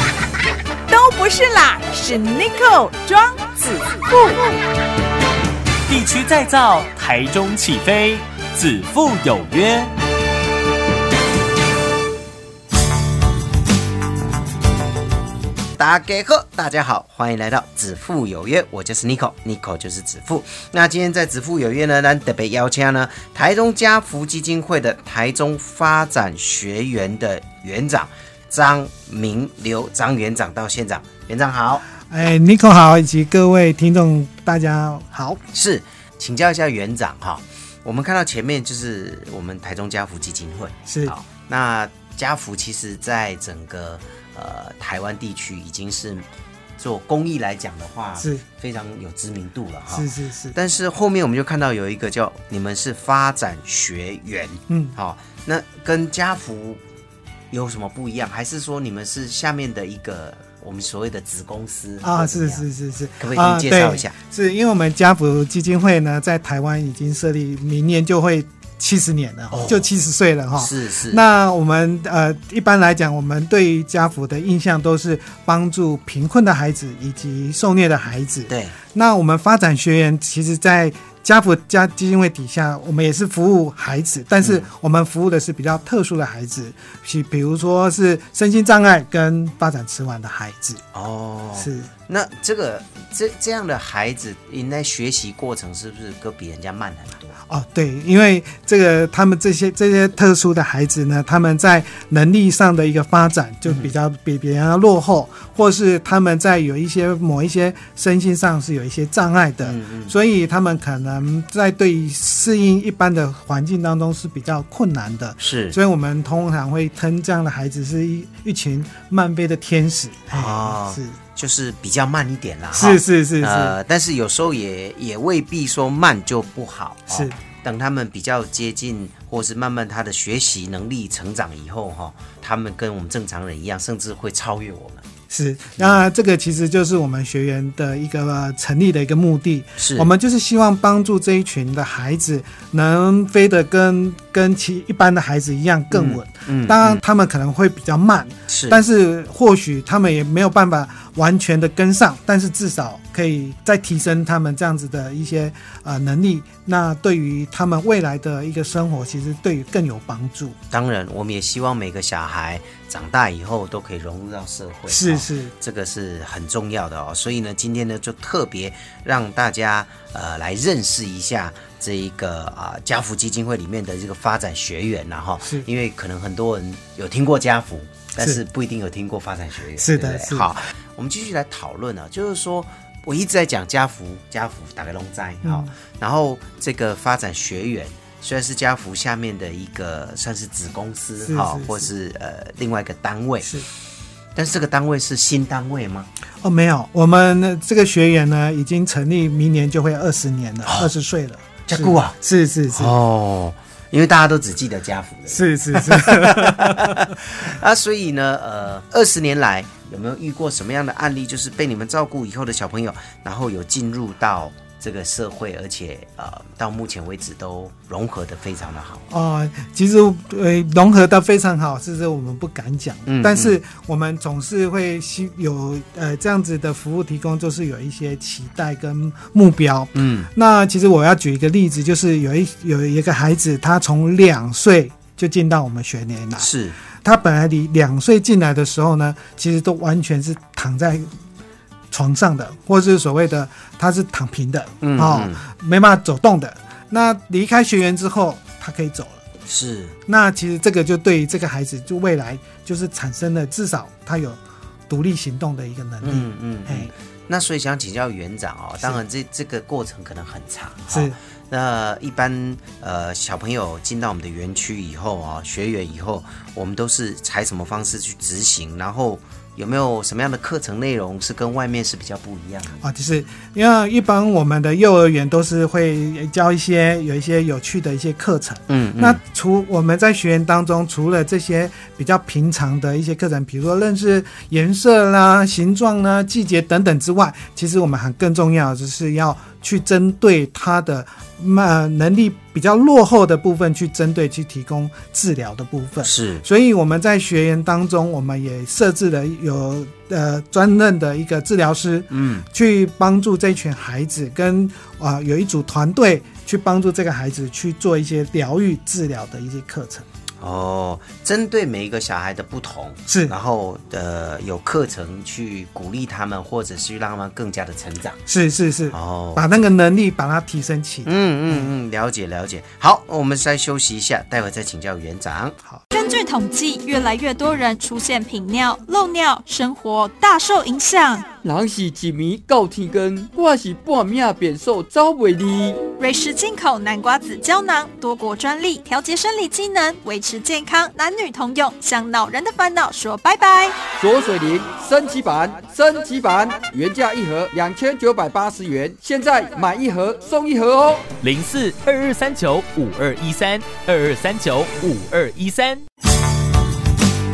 都不是啦，是 n i c o 庄子富。地区再造，台中起飞，子父有约。大家好，大家好，欢迎来到子父有约，我就是 Nico，Nico 就是子父。那今天在子父有约呢，咱特别邀请呢台中家福基金会的台中发展学园的园长张明流张园长到现场，园长好，哎，Nico 好，以及各位听众大家好。是请教一下园长哈、我们看到前面就是我们台中家福基金会，是好，那家福其实在整个呃台湾地区已经是做公益来讲的话，是非常有知名度了哈。是是是，但是后面我们就看到有一个叫你们是发展学员，嗯，好、那跟家福有什么不一样？还是说你们是下面的一个我们所谓的子公司啊，或怎么是样是是是，可不可以给我们介绍一下啊对是因为我们家福基金会呢，在台湾已经设立，明年就会七十年了，哦就七十岁了哈。是是那我们呃，一般来讲，我们对于家福的印象都是帮助贫困的孩子以及受虐的孩子。对那我们发展学员，其实，在家福家基金会底下，我们也是服务孩子，但是我们服务的是比较特殊的孩子，比比如说是身心障碍跟发展迟缓的孩子，哦是那这个这这样的孩子，应该学习过程是不是跟比人家慢很多？哦，对，因为这个他们这些这些特殊的孩子呢，他们在能力上的一个发展就比较比别人要落后，或是他们在有一些某一些身心上是有一些障碍的，所以他们可能在对于适应一般的环境当中是比较困难的。是所以我们通常会称这样的孩子是一一群漫飞的天使哎哦是就是比较慢一点啦，哈是是是是、呃，但是有时候也也未必说慢就不好，哦是等他们比较接近，或是慢慢他的学习能力成长以后哈、他们跟我们正常人一样，甚至会超越我们。嗯是，那这个其实就是我们学员的一个呃成立的一个目的，是我们就是希望帮助这一群的孩子能飞得跟跟其一般的孩子一样更稳。嗯当然，他们可能会比较慢，是，但是或许他们也没有办法完全的跟上，但是至少可以再提升他们这样子的一些呃能力。那对于他们未来的一个生活，其实对于更有帮助。当然，我们也希望每个小孩长大以后都可以融入到社会。是哦是这个是很重要的哦。所以呢，今天呢就特别让大家呃来认识一下这一个啊、家福基金会里面的这个发展学员然后是因为可能很多人有听过家福，但是是不一定有听过发展学员。是的对不对是的好，我们继续来讨论啊，就是说。我一直在讲家福，家福打开龙斋好，嗯然后这个发展学员虽然是家福下面的一个算是子公司是哈，是或是呃另外一个单位，是。但是这个单位是新单位吗？哦，没有，我们呃这个学员呢已经成立，明年就会二十年了，二十、岁了。哦加固啊是是是、哦，因为大家都只记得家福的 是是 是，啊，所以呢，呃，二十年来有没有遇过什么样的案例，就是被你们照顾以后的小朋友，然后有进入到这个社会，而且呃，到目前为止都融合的非常的好。啊哦，其实呃融合的非常好，是这我们不敢讲，嗯但是我们总是会希有呃这样子的服务提供，就是有一些期待跟目标。嗯，那其实我要举一个例子，就是有一有一个孩子，他从两岁就进到我们学年来，是他本来离两岁进来的时候呢，其实都完全是躺在床上的，或是所谓的他是躺平的，嗯哦嗯，没办法走动的。那离开学园之后，他可以走了。是，那其实这个就对于这个孩子，就未来就是产生了至少他有独立行动的一个能力。嗯嗯嗯哎。那所以想请教园长哦，当然这这个过程可能很长，哦是。那一般呃小朋友进到我们的园区以后啊、学员以后，我们都是采什么方式去执行？然后有没有什么样的课程内容是跟外面是比较不一样的？啊，就是因为一般我们的幼儿园都是会教一些有一些有趣的一些课程，嗯嗯那除我们在学员当中，除了这些比较平常的一些课程，比如说认识颜色啦、形状啦、季节等等之外，其实我们还更重要的就是要去针对他的呃能力比较落后的部分去针对去提供治疗的部分。是所以我们在学员当中，我们也设置了有呃专任的一个治疗师，嗯，去帮助这群孩子跟啊、有一组团队去帮助这个孩子去做一些疗愈治疗的一些课程。哦，针对每一个小孩的不同，是然后呃有课程去鼓励他们，或者是让他们更加的成长。是是是，哦，把那个能力把它提升起来。嗯嗯嗯，了解了解。好，我们再休息一下，待会再请教园长。根据统计，越来越多人出现频尿、漏尿，生活大受影响。人是一暝到天光，我是半命变数走袂离。瑞士进口南瓜子胶囊，多国专利，调节生理机能，维持健康，男女通用，向老人的烦恼说拜拜。左水灵升级版，升级版原价一盒两千九百八十元，现在买一盒送一盒哦。零四二二三九五二一三二二三九五二一三。